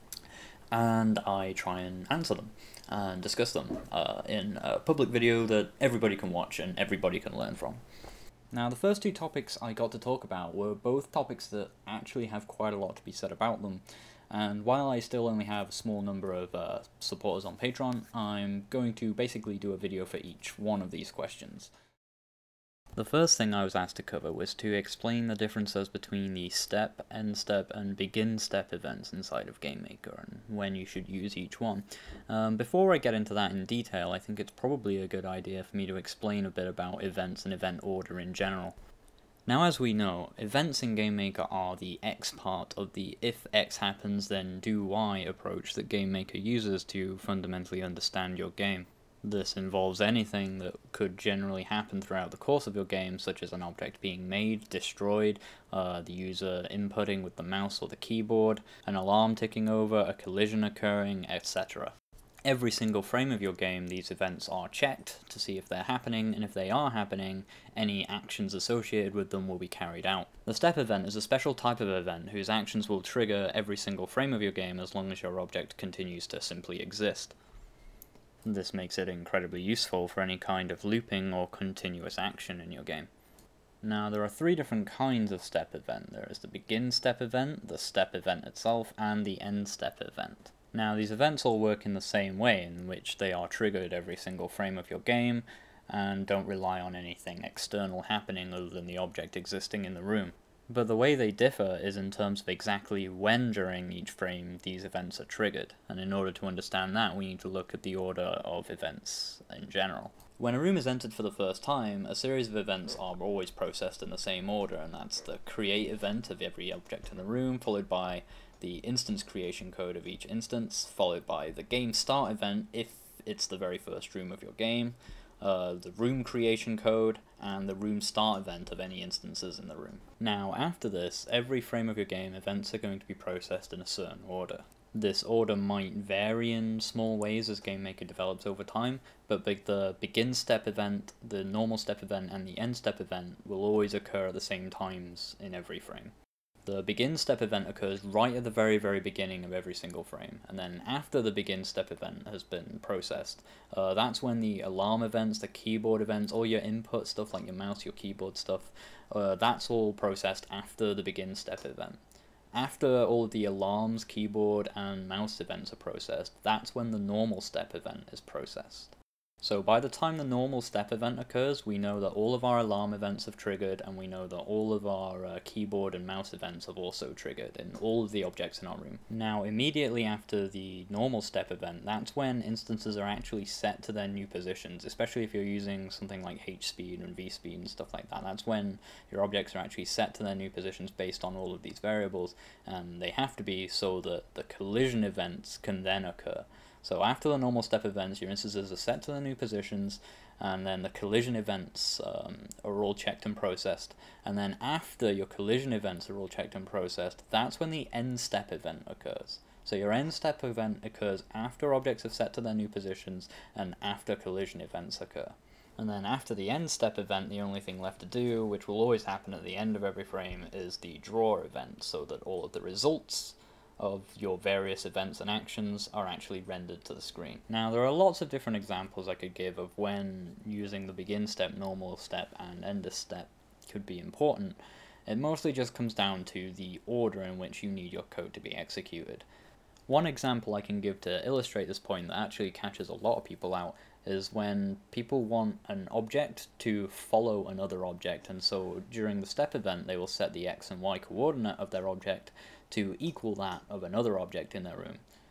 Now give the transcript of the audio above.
and I try and answer them and discuss them uh, in a public video that everybody can watch and everybody can learn from. Now, the first two topics I got to talk about were both topics that actually have quite a lot to be said about them, and while I still only have a small number of uh, supporters on Patreon, I'm going to basically do a video for each one of these questions. The first thing I was asked to cover was to explain the differences between the step, end step, and begin step events inside of GameMaker, and when you should use each one. Um, before I get into that in detail, I think it's probably a good idea for me to explain a bit about events and event order in general. Now as we know, events in GameMaker are the X part of the if X happens then do Y approach that GameMaker uses to fundamentally understand your game. This involves anything that could generally happen throughout the course of your game, such as an object being made, destroyed, uh, the user inputting with the mouse or the keyboard, an alarm ticking over, a collision occurring, etc. Every single frame of your game, these events are checked to see if they're happening, and if they are happening, any actions associated with them will be carried out. The step event is a special type of event whose actions will trigger every single frame of your game as long as your object continues to simply exist. This makes it incredibly useful for any kind of looping or continuous action in your game. Now, there are three different kinds of step event. There is the begin step event, the step event itself, and the end step event. Now, these events all work in the same way, in which they are triggered every single frame of your game, and don't rely on anything external happening other than the object existing in the room. But the way they differ is in terms of exactly when during each frame these events are triggered, and in order to understand that we need to look at the order of events in general. When a room is entered for the first time, a series of events are always processed in the same order, and that's the create event of every object in the room, followed by the instance creation code of each instance, followed by the game start event if it's the very first room of your game, uh, the room creation code, and the room start event of any instances in the room. Now, after this, every frame of your game, events are going to be processed in a certain order. This order might vary in small ways as GameMaker develops over time, but the begin step event, the normal step event, and the end step event will always occur at the same times in every frame. The begin step event occurs right at the very, very beginning of every single frame, and then after the begin step event has been processed, uh, that's when the alarm events, the keyboard events, all your input stuff like your mouse, your keyboard stuff, uh, that's all processed after the begin step event. After all of the alarms, keyboard, and mouse events are processed, that's when the normal step event is processed. So by the time the normal step event occurs, we know that all of our alarm events have triggered, and we know that all of our uh, keyboard and mouse events have also triggered in all of the objects in our room. Now, immediately after the normal step event, that's when instances are actually set to their new positions, especially if you're using something like h-speed and v-speed and stuff like that. That's when your objects are actually set to their new positions based on all of these variables, and they have to be so that the collision events can then occur. So after the normal step events, your instances are set to the new positions, and then the collision events um, are all checked and processed. And then after your collision events are all checked and processed, that's when the end step event occurs. So your end step event occurs after objects have set to their new positions and after collision events occur. And then after the end step event, the only thing left to do, which will always happen at the end of every frame, is the draw event, so that all of the results of your various events and actions are actually rendered to the screen. Now there are lots of different examples I could give of when using the begin step, normal step, and end step could be important. It mostly just comes down to the order in which you need your code to be executed. One example I can give to illustrate this point that actually catches a lot of people out is when people want an object to follow another object and so during the step event they will set the x and y coordinate of their object to equal that of another object in their room.